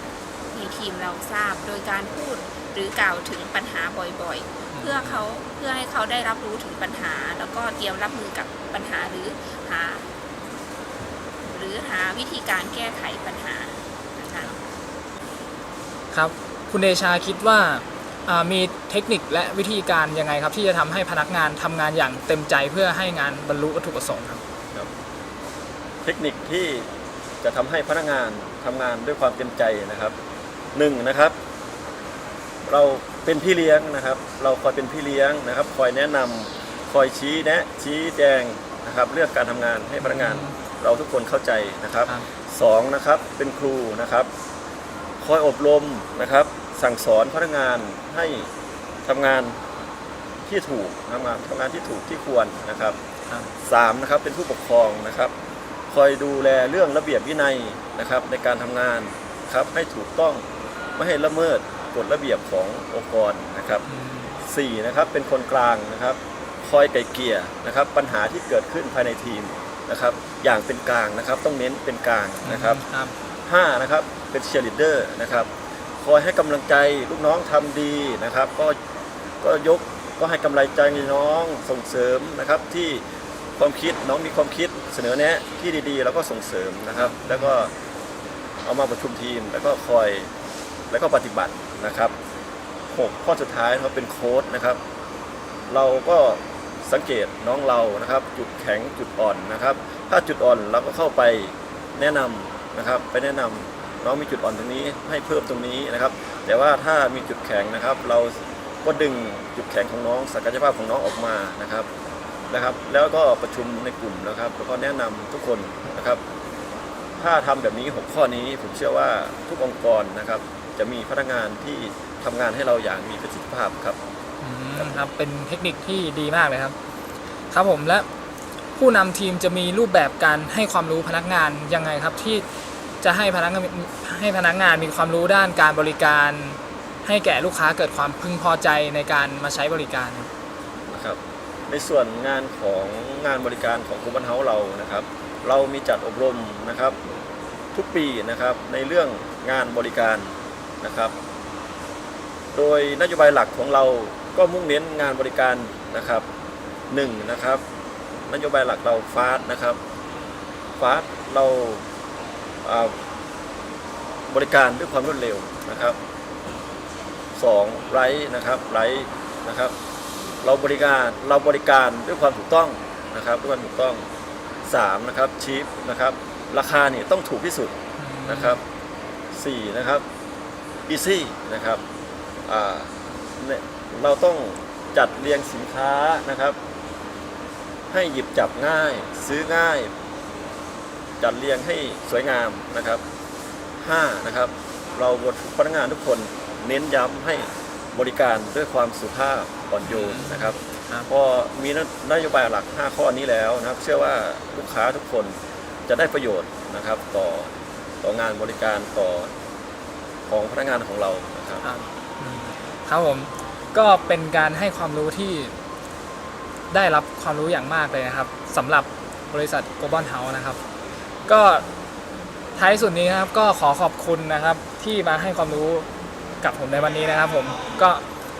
ในทีมเราทราบ โดยการพูดหรือกล่าวถึงปัญหาบ่อยๆ เพื่อเขาเพื่อให้เขาได้รับรู้ถึงปัญหา แล้วก็เตรียมรับมือกับปัญหาหรือหา หรือหาวิธีการแก้ไขปัญหานะคะครับคุณเดชาคิดว่าอ่ามีเทคนิคและวิธีการยังไงครับ ที่จะทำให้พนักงานทำงานอย่างเต็มใจเพื่อให้งานบรรลุวัตถุประสงค์ครับ เทคนิคที่จะทำให้พนักงานทำงานด้วยความเต็มใจนะครับ หนึ่งนะครับ เราเป็นพี่เลี้ยงนะครับ เราคอยเป็นพี่เลี้ยงนะครับ คอยแนะนำคอยชี้แนะชี้แจงนะครับเรื่องการทำงานให้พนักงานเราทุกคนเข้าใจนะครับครับสองนะครับเป็นครูนะครับ คอยอบรมนะครับ สั่งสอนพนักงานให้ทำงานที่ถูกทำงานทำงานที่ถูกที่ควรนะครับครับสามนะครับเป็นผู้ปกครองนะครับ คอยดูแลเรื่องระเบียบวินัยนะครับ ในการทำงานครับให้ถูกต้อง ไม่ให้ละเมิดกฎระเบียบขององค์กรนะครับอืมสี่นะครับเป็นคนกลางนะครับคอยไกลเกลี่ยนะครับปัญหาที่เกิดขึ้นภายในทีมนะครับอย่างเป็นกลางนะครับต้องเน้นเป็นกลางนะครับครับห้านะครับเป็นเชียร์ลีดเดอร์นะครับคอยให้กำลังใจลูกน้องทำดีนะครับ ก็ก็ยกก็ให้กำลังใจน้องส่งเสริมนะครับที่ความคิดน้องมีความคิดเสนอแนะที่ดีๆ แล้วก็ส่งเสริมนะครับ แล้วก็เอามาประชุมทีมแล้วก็คอย แล้วก็ปฏิบัตินะครับหกข้อสุดท้ายนะครับเป็นโค้ดนะครับ เราก็สังเกตน้องเรานะครับ จุดแข็งจุดอ่อนนะครับ ถ้าจุดอ่อนเราก็เข้าไปแนะนำนะครับ ไปแนะนำน้องมีจุดอ่อนตรงนี้ให้เพิ่มตรงนี้นะครับ แต่ว่าถ้ามีจุดแข็งนะครับ เราก็ดึงจุดแข็งของน้องศักยภาพของน้องออกมานะครับนะครับ แล้วก็ประชุมในกลุ่มนะครับ แล้วก็แนะนำทุกคนนะครับ ถ้าทำแบบนี้ 6 ข้อนี้ผมเชื่อว่าทุกองค์กรนะครับ จะมีพนักงานที่ทำงานให้เราอย่างมีประสิทธิภาพครับ อืมครับเป็นเทคนิคที่ดีมากเลยครับ ครับผมและผู้นำทีมจะมีรูปแบบการให้ความรู้พนักงานยังไงครับที่จะให้พนักงานให้พนักงานมีความรู้ด้านการบริการ ให้แก่ลูกค้าเกิดความพึงพอใจในการมาใช้บริการครับ นะครับในส่วนงานของงานบริการของกรมบันเทาเรานะครับ เรามีจัดอบรมนะครับทุกปีนะครับในเรื่องงานบริการ นะครับ โดยนโยบายหลักของเราก็มุ่งเน้นงานบริการนะครับหนึ่งนะครับ นโยบายหลักเราฟาสนะครับฟาสเราอ่าบริการด้วยความรวดเร็วนะครับสองไรนะครับไรนะครับ เราบริการเราบริการด้วยความถูกต้องนะครับด้วยความถูกต้องสามนะครับชีพนะครับ ราคาเนี่ยต้องถูกที่สุดนะครับสี่นะครับ อีซี่นะครับอ่าเนี่ยเราต้องจัดเรียงสินค้านะครับ ให้หยิบจับง่าย ซื้อง่าย จัดเรียงให้สวยงามนะครับห้านะครับ เราบทพนักงานทุกคนเน้นย้ำให้บริการด้วยความสุภาพอ่อนโยนนะครับครับพอมีนโยบายหลัก 5 ข้อนี้แล้วนะครับ เชื่อว่าลูกค้าทุกคนจะได้ประโยชน์นะครับ ต่อต่องานบริการต่อ ของพนักงานของเรานะครับ ครับครับผมก็เป็นการให้ความรู้ที่ได้รับความรู้อย่างมากเลยนะครับสำหรับบริษัท Global House นะครับ ก็ท้ายสุดนี้นะครับก็ขอขอบคุณนะครับที่มาให้ความรู้กับผมในวันนี้นะครับ ผมก็